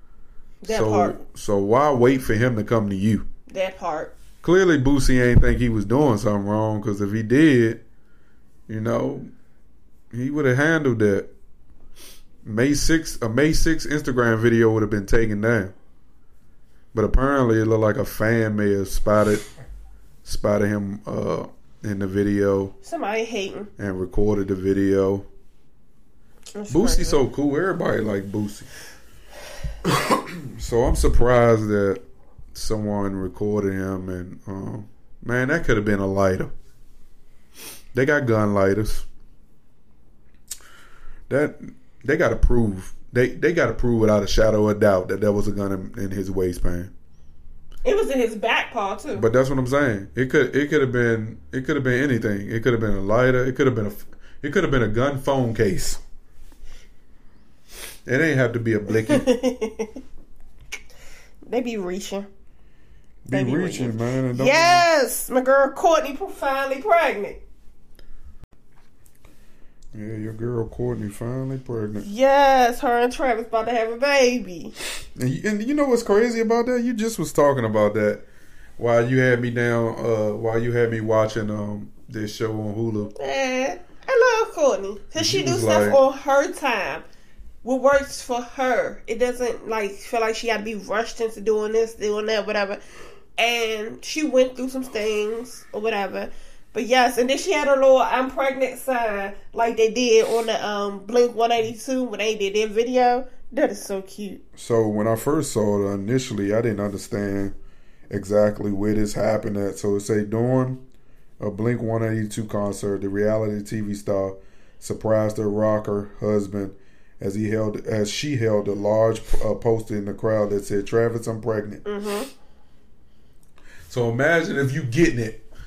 that so, part. so why wait for him to come to you? That part. Clearly, Boosie ain't think he was doing something wrong because if he did, you know, he would have handled that. May 6th, a May 6th Instagram video would have been taken down. But apparently, it looked like a fan may have spotted spotted him uh, in the video Somebody hating. and recorded the video. That's Boosie so cool. Everybody like Boosie. so I'm surprised that someone recorded him and um, man, that could have been a lighter. They got gun lighters. That they got to prove they they got to prove without a shadow of doubt that there was a gun in, in his waistband. It was in his back paw too. But that's what I'm saying. It could it could have been it could have been anything. It could have been a lighter. It could have been a it could have been a gun phone case. It ain't have to be a blicky. they be reaching. Be They be reaching, reaching. man. Yes, my girl Kourtney finally pregnant. Yeah, your girl Kourtney finally pregnant. Yes, her and Travis about to have a baby. And you, and you know what's crazy about that? You just was talking about that while you had me down. Uh, while you had me watching um this show on Hulu. Man, I love Kourtney because she She do stuff like- on her time. What works for her. It doesn't like feel like she got to be rushed into doing this, doing that, whatever. And she went through some things or whatever. But yes, and then she had her little "I'm pregnant" sign like they did on the um Blink 182 when they did their video. That is so cute. So when I first saw it initially, I didn't understand exactly where this happened at. So it say during a Blink 182 concert, the reality TV star surprised her rocker husband as he held as she held a large uh, poster in the crowd that said "Travis, I'm pregnant." So imagine if you getting it.